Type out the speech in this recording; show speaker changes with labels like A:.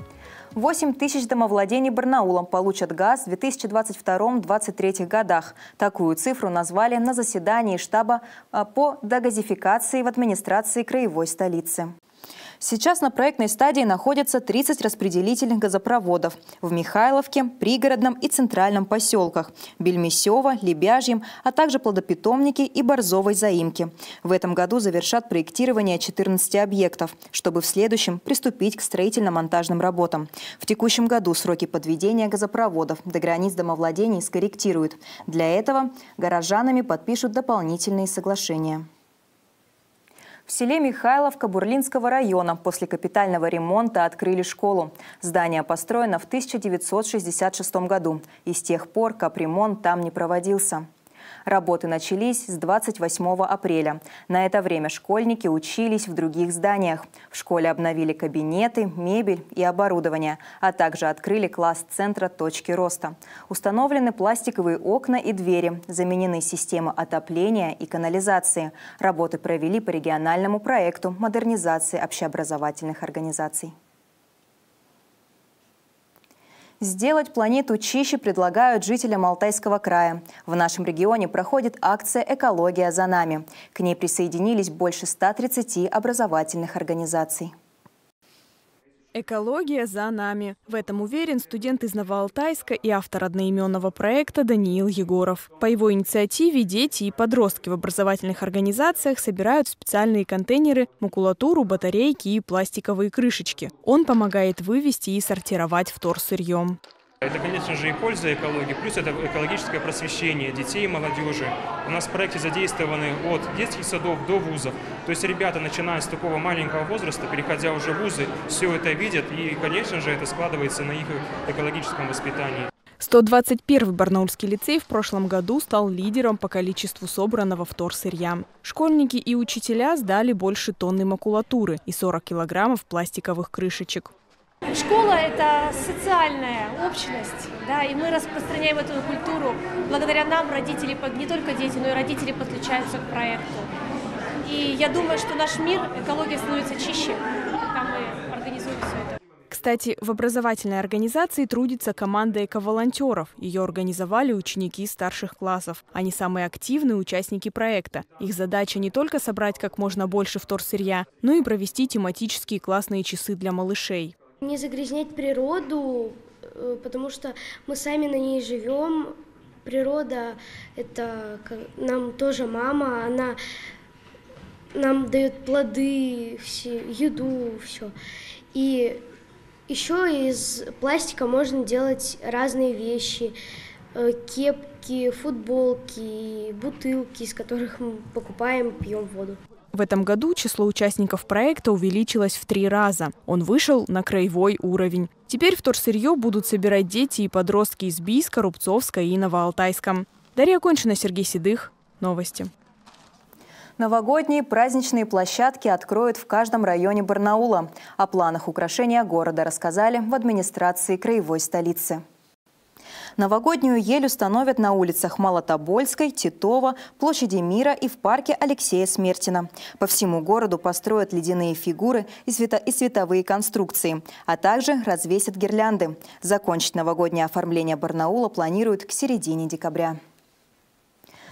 A: 8 тысяч домовладений Барнаулом получат газ в 2022-2023 годах. Такую цифру назвали на заседании штаба а, по дегазификации в администрации краевой столицы. Сейчас на проектной стадии находятся 30 распределительных газопроводов в Михайловке, Пригородном и Центральном поселках, Бельмесево, Лебяжьем, а также плодопитомнике и Борзовой заимке. В этом году завершат проектирование 14 объектов, чтобы в следующем приступить к строительно-монтажным работам. В текущем году сроки подведения газопроводов до границ домовладений скорректируют. Для этого горожанами подпишут дополнительные соглашения. В селе Михайловка Бурлинского района после капитального ремонта открыли школу. Здание построено в 1966 году, и с тех пор капремонт там не проводился. Работы начались с 28 апреля. На это время школьники учились в других зданиях. В школе обновили кабинеты, мебель и оборудование, а также открыли класс центра точки роста. Установлены пластиковые окна и двери, заменены системы отопления и канализации. Работы провели по региональному проекту модернизации общеобразовательных организаций. Сделать планету чище предлагают жителям Алтайского края. В нашем регионе проходит акция «Экология за нами». К ней присоединились больше 130 образовательных организаций.
B: Экология за нами. В этом уверен студент из Новоалтайска и автор одноименного проекта Даниил Егоров. По его инициативе дети и подростки в образовательных организациях собирают специальные контейнеры, макулатуру, батарейки и пластиковые крышечки. Он помогает вывести и сортировать вторсырьем.
C: Это, конечно же, и польза экологии, плюс это экологическое просвещение детей и молодежи. У нас в проекте задействованы от детских садов до вузов. То есть ребята, начиная с такого маленького возраста, переходя уже в вузы, все это видят, и, конечно же, это складывается на их экологическом воспитании.
B: 121-й Барнаульский лицей в прошлом году стал лидером по количеству собранного вторсырья. Школьники и учителя сдали больше тонны макулатуры и 40 килограммов пластиковых крышечек.
D: Школа – это социальная общность, да, и мы распространяем эту культуру. Благодаря нам родители, не только дети, но и родители подключаются к проекту. И я думаю, что наш мир, экология становится чище, когда мы организуем все это.
B: Кстати, в образовательной организации трудится команда эко-волонтеров. Ее организовали ученики старших классов. Они самые активные участники проекта. Их задача не только собрать как можно больше вторсырья, но и провести тематические классные часы для малышей.
E: Не загрязнять природу, э, потому что мы сами на ней живем. Природа – это нам тоже мама, она нам дает плоды, все, еду, все. И еще из пластика можно делать разные вещи, э, кепки, футболки, бутылки, из которых мы покупаем, пьем воду.
B: В этом году число участников проекта увеличилось в три раза. Он вышел на краевой уровень. Теперь вторсырье будут собирать дети и подростки из Бийска, Рубцовска и Новоалтайска. Дарья Кончина, Сергей Седых. Новости.
A: Новогодние праздничные площадки откроют в каждом районе Барнаула. О планах украшения города рассказали в администрации краевой столицы. Новогоднюю ель установят на улицах Малотобольской, Титова, площади Мира и в парке Алексея Смертина. По всему городу построят ледяные фигуры и, свето и световые конструкции, а также развесят гирлянды. Закончить новогоднее оформление Барнаула планируют к середине декабря.